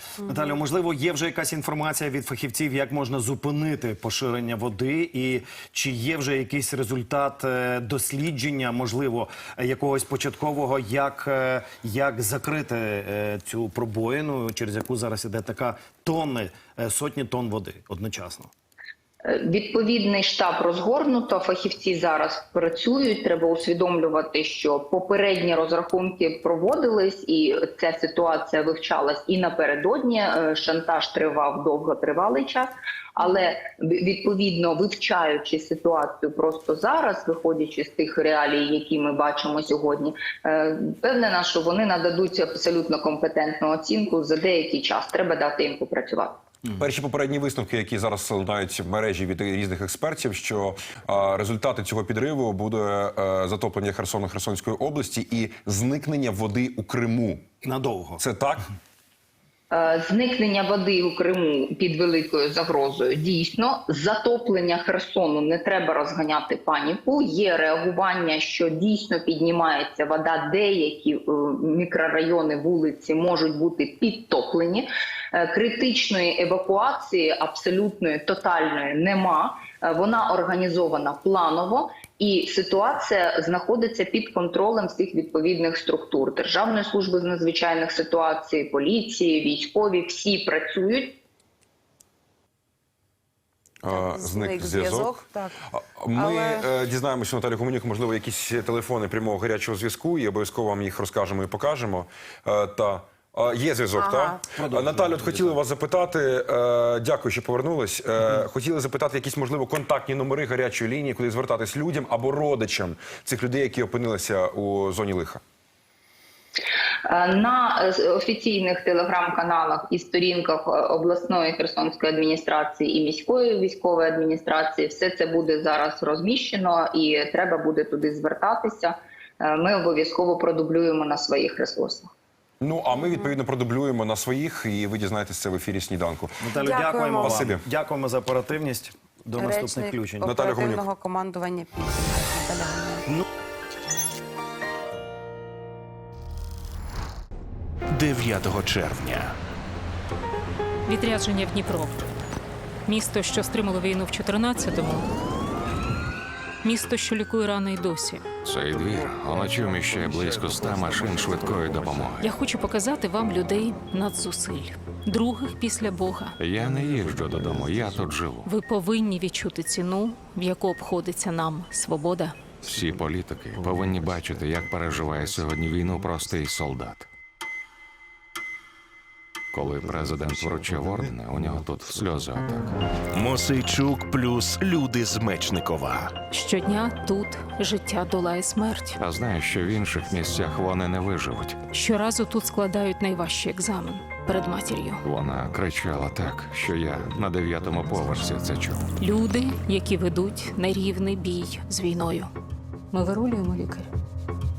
Наталю, можливо, є вже якась інформація від фахівців, як можна зупинити поширення води, і чи є вже якийсь результат е, дослідження, можливо, е, якогось початкового, як, е, як закрити е, цю пробоїну, через яку зараз іде така тонни, е, сотні тонн води одночасно. Е, Відповідний штаб розгорнуто. Фахівці зараз працюють. Треба усвідомлювати, що попередні розрахунки проводились, і ця ситуація вивчалась і напередодні. Е, Шантаж тривав довготривалий час. Але відповідно вивчаючи ситуацію просто зараз, виходячи з тих реалій, які ми бачимо сьогодні, е, впевнена, що вони нададуть абсолютно компетентну оцінку за деякий час. Треба дати їм попрацювати. Перші попередні висновки, які зараз лунають в мережі від різних експертів, що е, результати цього підриву буде е, затоплення Херсону Херсонської області і зникнення води у Криму. Надовго. Це так? Е, Зникнення води у Криму під великою загрозою дійсно затоплення Херсону не треба розганяти паніку. Є реагування, що дійсно піднімається вода. Деякі е, мікрорайони вулиці можуть бути підтоплені. Е, Критичної евакуації абсолютної тотальної нема. Вона організована планово. І ситуація знаходиться під контролем всіх відповідних структур Державної служби з надзвичайних ситуацій, поліції, військові всі працюють. Зник зв'язок. Ми Але- е, дізнаємося, Наталі Гуменюк, можливо, якісь телефони прямого гарячого зв'язку, і обов'язково вам їх розкажемо і покажемо. Е, та а, є зв'язок, Ага. так? Наталю, от хотіли вас запитати. Е, дякую, що повернулись. Е, хотіли запитати якісь, можливо, контактні номери гарячої лінії, куди звертатись людям або родичам цих людей, які опинилися у зоні лиха. Е, На е, офіційних телеграм-каналах і сторінках е, обласної Херсонської адміністрації і міської військової адміністрації все це буде зараз розміщено, і треба буде туди звертатися. Ми обов'язково продублюємо на своїх ресурсах. Ну а ми відповідно продублюємо на своїх, і ви дізнаєтесь це в ефірі сніданку. Наталю, Дякуємо дякуємо вам. Спасибі. Дякуємо за оперативність. До наступних включень. Наталя Гуменюк. командування. Наталя 9 червня. Відрядження в Дніпро. Місто, що стримало війну в 14-му. Місто, що лікує рани й досі. Цей двір уночі вміщає близько ста машин швидкої допомоги. Я хочу показати вам людей надзусиль, других після Бога. Я не їжджу додому, я тут живу. Ви повинні відчути ціну, в яку обходиться нам свобода. Всі політики повинні бачити, як переживає сьогодні війну простий солдат. Коли президент вручив ордени, у нього тут сльози отак. Мосейчук плюс люди з Мечникова. Щодня тут життя долає смерть. А знаю, що в інших місцях вони не виживуть. Щоразу тут складають найважчий екзамен перед матір'ю. Вона кричала так, що я на дев'ятому поверсі це чув. Люди, які ведуть нерівний бій з війною. Ми вирулюємо лікар.